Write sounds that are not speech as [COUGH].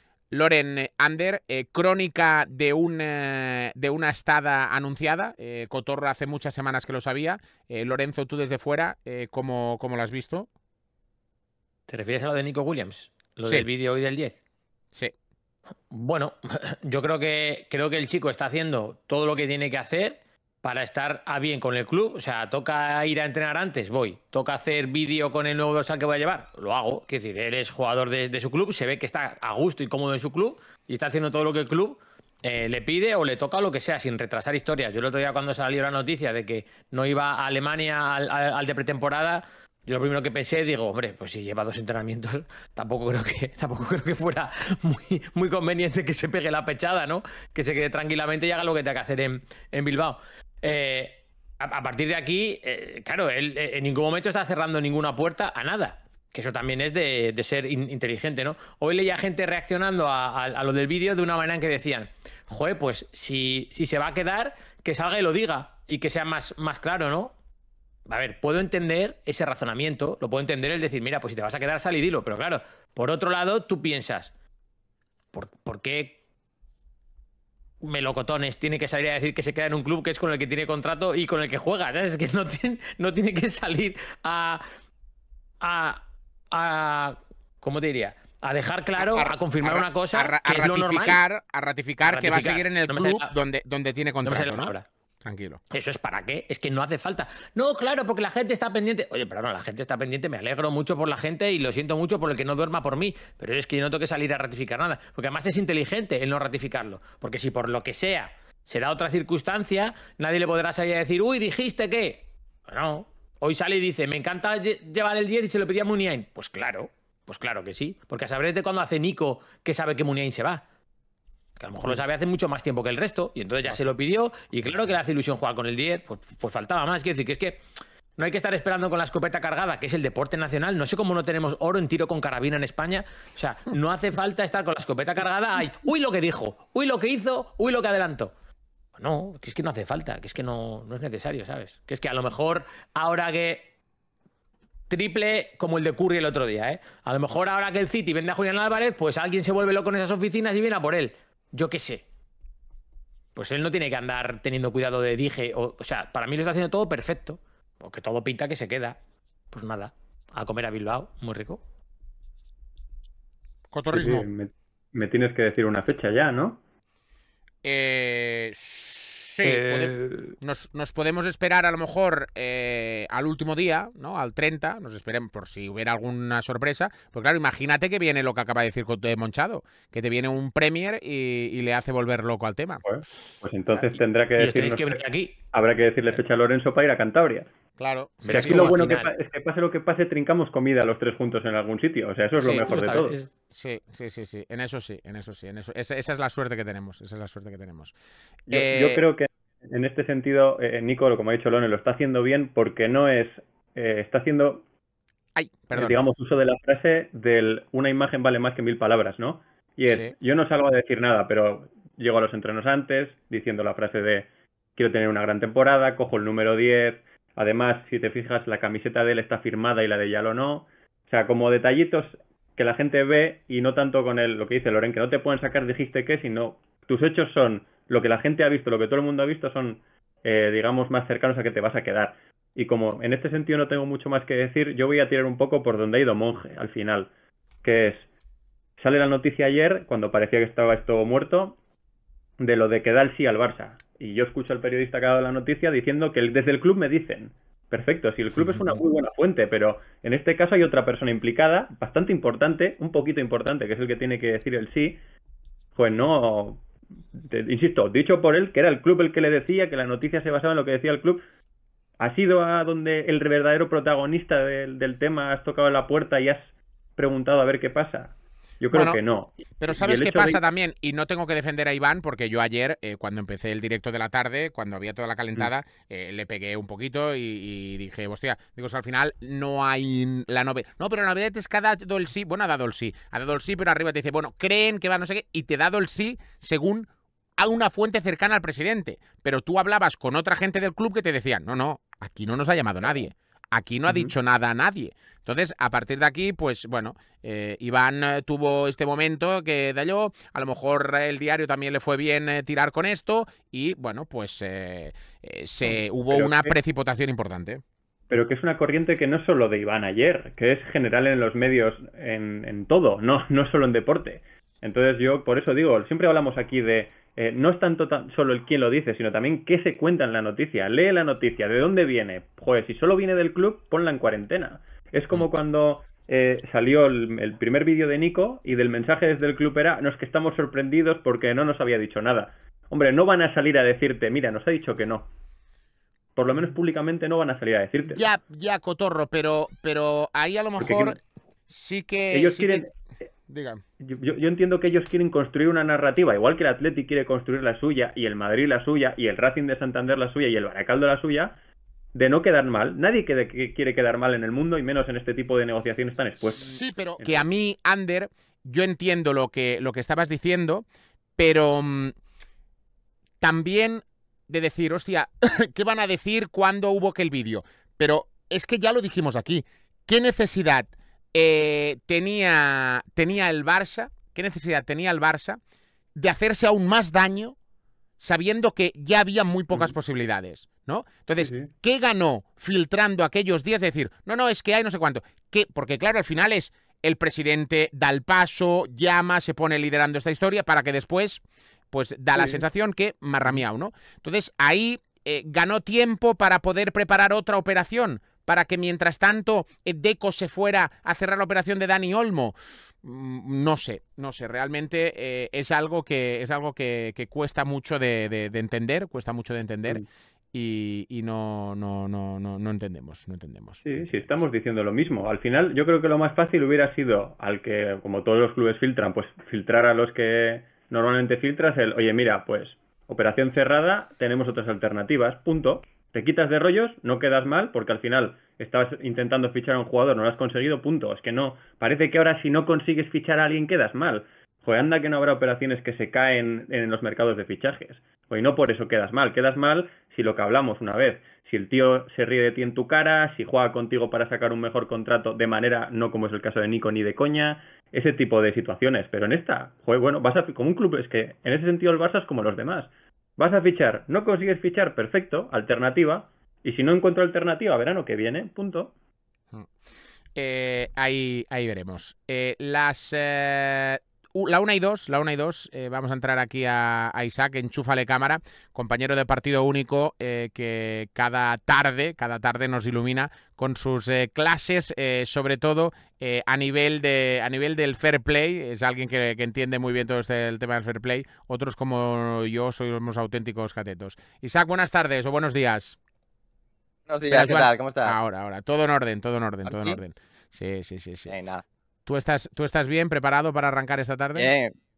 Loren Ander, eh, crónica de, un, eh, de una estada anunciada. Eh, Cotorra hace muchas semanas que lo sabía. Lorenzo, tú desde fuera, ¿cómo, ¿cómo, lo has visto? ¿Te refieres a lo de Nico Williams? ¿Lo del vídeo hoy del 10? Sí. Bueno, [LAUGHS] yo creo que, creo que el chico está haciendo todo lo que tiene que hacer para estar a bien con el club. O sea, toca ir a entrenar antes, voy. Toca hacer vídeo con el nuevo dorsal que voy a llevar, lo hago. Es decir, él es jugador de, su club, se ve que está a gusto y cómodo en su club y está haciendo todo lo que el club eh, le pide o le toca o lo que sea, sin retrasar historias. Yo el otro día cuando salió la noticia de que no iba a Alemania al, de pretemporada, yo lo primero que pensé, digo, hombre, pues si lleva dos entrenamientos, [LAUGHS] tampoco creo que, [LAUGHS] tampoco creo que fuera muy, muy conveniente que se pegue la pechada, ¿no? Que se quede tranquilamente y haga lo que tenga que hacer en, en Bilbao. Eh, a, partir de aquí, eh, claro, él eh, en ningún momento está cerrando ninguna puerta a nada. Que eso también es de, ser inteligente, ¿no? Hoy leía gente reaccionando a, lo del vídeo de una manera en que decían, joder, pues si, si se va a quedar, que salga y lo diga y que sea más, claro, ¿no? A ver, puedo entender ese razonamiento, lo puedo entender el decir, mira, pues si te vas a quedar, sal y dilo. Pero claro, por otro lado, tú piensas, ¿por, ¿por qué melocotones tiene que salir a decir que se queda en un club que es con el que tiene contrato y con el que juega, ¿sabes? Es que no tiene, no tiene que salir a, a, a ¿cómo te diría? A dejar claro, a, confirmar una cosa, a, que es lo normal. A ratificar, que va a seguir en el club donde, donde tiene contrato, ¿no? Tranquilo. ¿Eso es para qué? Es que no hace falta. No, claro, porque la gente está pendiente. Oye, pero no, la gente está pendiente. Me alegro mucho por la gente y lo siento mucho por el que no duerma por mí. Pero es que yo no tengo que salir a ratificar nada. Porque además es inteligente el no ratificarlo. Porque si por lo que sea se da otra circunstancia, nadie le podrá salir a decir, uy, dijiste que. No. Hoy sale y dice, me encanta llevar el 10 y se lo pedía a Muniain. Pues claro, pues claro que sí. Porque a saber de cuándo hace Nico que sabe que Muniain se va que a lo mejor lo sabe hace mucho más tiempo que el resto, y entonces ya se lo pidió, y claro que le hace ilusión jugar con el 10, pues, pues faltaba más. Quiero decir que es que no hay que estar esperando con la escopeta cargada, que es el deporte nacional. No sé cómo no tenemos oro en tiro con carabina en España. O sea, no hace falta estar con la escopeta cargada. Ay, uy lo que dijo, uy lo que hizo, uy lo que adelantó. No, que es que no hace falta, que es que no, no es necesario, ¿sabes? Que es que a lo mejor ahora que triple como el de Curry el otro día, ¿eh? A lo mejor ahora que el City vende a Julián Álvarez, pues alguien se vuelve loco en esas oficinas y viene a por él yo qué sé. Pues él no tiene que andar teniendo cuidado de dije. O, sea, para mí lo está haciendo todo perfecto. Porque todo pinta que se queda. Pues nada, a comer a Bilbao, muy rico. Cotorrismo. me, tienes que decir una fecha ya, ¿no? Eh, Sí, eh, nos, podemos esperar a lo mejor eh, al último día, ¿no? Al 30, nos esperemos por si hubiera alguna sorpresa. Porque claro, imagínate que viene lo que acaba de decir de Monchado, que te viene un Premier y, le hace volver loco al tema. Pues, pues entonces tendrá que decir. aquí. Habrá que decirle fecha a Lorenzo para ir a Cantabria. Claro. Pero aquí lo bueno que es que pase lo que pase, trincamos comida los tres juntos en algún sitio. O sea, eso es lo mejor de todo. Sí, sí, sí, sí. En eso sí, en eso sí. En eso... Esa, es la suerte que tenemos. Esa es la suerte que tenemos. Yo, eh, creo que en este sentido, eh, Nico, como ha dicho Lone, lo está haciendo bien porque no es. Eh, está haciendo. Ay, perdón. Digamos, uso de la frase del una imagen vale más que mil palabras, ¿no? Y es, yo no salgo a decir nada, pero llego a los entrenos antes diciendo la frase de quiero tener una gran temporada, cojo el número 10, Además, si te fijas, la camiseta de él está firmada y la de Yalo no. O sea, como detallitos que la gente ve y no tanto con el, lo que dice Loren, que no te pueden sacar dijiste qué, sino tus hechos son lo que la gente ha visto, lo que todo el mundo ha visto son, eh, digamos, más cercanos a que te vas a quedar. Y como en este sentido no tengo mucho más que decir, yo voy a tirar un poco por donde ha ido Monje al final, que es, sale la noticia ayer, cuando parecía que estaba esto muerto, de lo de que da el sí al Barça. Y yo escucho al periodista que ha dado la noticia diciendo que desde el club me dicen, perfecto, si el club es una muy buena fuente, pero en este caso hay otra persona implicada, bastante importante, un poquito importante, que es el que tiene que decir el sí, pues no, insisto, dicho por él, que era el club el que le decía que la noticia se basaba en lo que decía el club, ¿has ido a donde el verdadero protagonista del, del tema, has tocado la puerta y has preguntado a ver qué pasa? Yo creo que no. Pero ¿sabes qué pasa también? Y no tengo que defender a Iván porque yo ayer, eh, cuando empecé el directo de la tarde, cuando había toda la calentada, mm. eh, le pegué un poquito y, dije, hostia, digo, al final no hay la novedad. No, pero la novedad es que ha dado el sí. Bueno, ha dado el sí. Ha dado el sí, pero arriba te dice, bueno, creen que va no sé qué. Y te ha dado el sí según a una fuente cercana al presidente. Pero tú hablabas con otra gente del club que te decían, no, no, aquí no nos ha llamado nadie aquí no ha dicho nada a nadie. Entonces, a partir de aquí, pues bueno, eh, Iván eh, tuvo este momento que alló, a lo mejor el diario también le fue bien eh, tirar con esto y bueno, pues se hubo una precipitación importante. Pero que es una corriente que no es solo de Iván ayer, que es general en los medios en, en todo, no, no solo en deporte. Entonces yo por eso digo, siempre hablamos aquí de eh, no es tanto solo el quién lo dice, sino también qué se cuenta en la noticia. Lee la noticia, ¿de dónde viene? Joder, si solo viene del club, ponla en cuarentena. Es como mm. cuando eh, salió el, primer vídeo de Nico y del mensaje desde el club era, no es que estamos sorprendidos porque no nos había dicho nada. Hombre, no van a salir a decirte, mira, nos ha dicho que no. Por lo menos públicamente no van a salir a decirte. Ya, ya, Cotorro, pero, pero ahí a lo mejor sí que... Ellos quieren... Yo, entiendo que ellos quieren construir una narrativa, igual que el Athletic quiere construir la suya, y el Madrid la suya, y el Racing de Santander la suya, y el Baracaldo la suya, de no quedar mal. Nadie quiere quedar mal en el mundo, y menos en este tipo de negociaciones tan expuestas. Sí, pero que a mí, Ander, yo entiendo lo que, lo que estabas diciendo, pero mm, también de decir, hostia, [COUGHS] ¿qué van a decir cuando hubo que el vídeo? Pero es que ya lo dijimos aquí. ¿Qué necesidad eh, tenía, tenía el Barça, qué necesidad tenía el Barça de hacerse aún más daño sabiendo que ya había muy pocas posibilidades, ¿no? Entonces, ¿qué ganó filtrando aquellos días de decir, no, no, es que hay no sé cuánto? ¿Qué? Porque claro, al final es el presidente da el paso, llama, se pone liderando esta historia para que después, pues da la sensación que marramiao, ¿no? Entonces, ahí eh, ganó tiempo para poder preparar otra operación, para que mientras tanto eh, Deco se fuera a cerrar la operación de Dani Olmo? Mm, no sé, no sé, realmente eh, es algo que es algo que, cuesta mucho de, entender, cuesta mucho de entender. Y, no, no, no, no, no entendemos, no entendemos. Sí, sí, estamos diciendo lo mismo. Al final, yo creo que lo más fácil hubiera sido al que, como todos los clubes filtran, pues filtrar a los que normalmente filtras el, oye, mira, pues operación cerrada, tenemos otras alternativas, punto te quitas de rollos, no quedas mal, porque al final estabas intentando fichar a un jugador, no lo has conseguido, punto. Es que no, parece que ahora si no consigues fichar a alguien quedas mal. Joder, anda que no habrá operaciones que se caen en los mercados de fichajes. Pues no por eso quedas mal, quedas mal si lo que hablamos una vez, si el tío se ríe de ti en tu cara, si juega contigo para sacar un mejor contrato de manera, no como es el caso de Nico ni de coña, ese tipo de situaciones. Pero en esta, joder, bueno, vas a, como un club, es que en ese sentido el Barça es como los demás. Vas a fichar, no consigues fichar, perfecto, alternativa. Y si no encuentro alternativa, verano que viene, punto. Hmm. Eh, ahí, ahí veremos. Eh, las eh, la 1 y 2, la 1 y 2, eh, vamos a entrar aquí a, Isaac, enchúfale cámara, compañero de partido único eh, que cada tarde, cada tarde nos ilumina con sus eh, clases, sobre todo a, nivel de, a nivel del fair play, es alguien que, entiende muy bien todo este el tema del fair play, otros como yo somos auténticos catetos. Isaac, buenas tardes o buenos días. Buenos días, ¿qué tal? ¿Cómo estás? Ahora, ahora, todo en orden, todo en orden, todo en orden. Sí, sí, sí, sí. ¿Tú estás, ¿Tú estás bien preparado para arrancar esta tarde?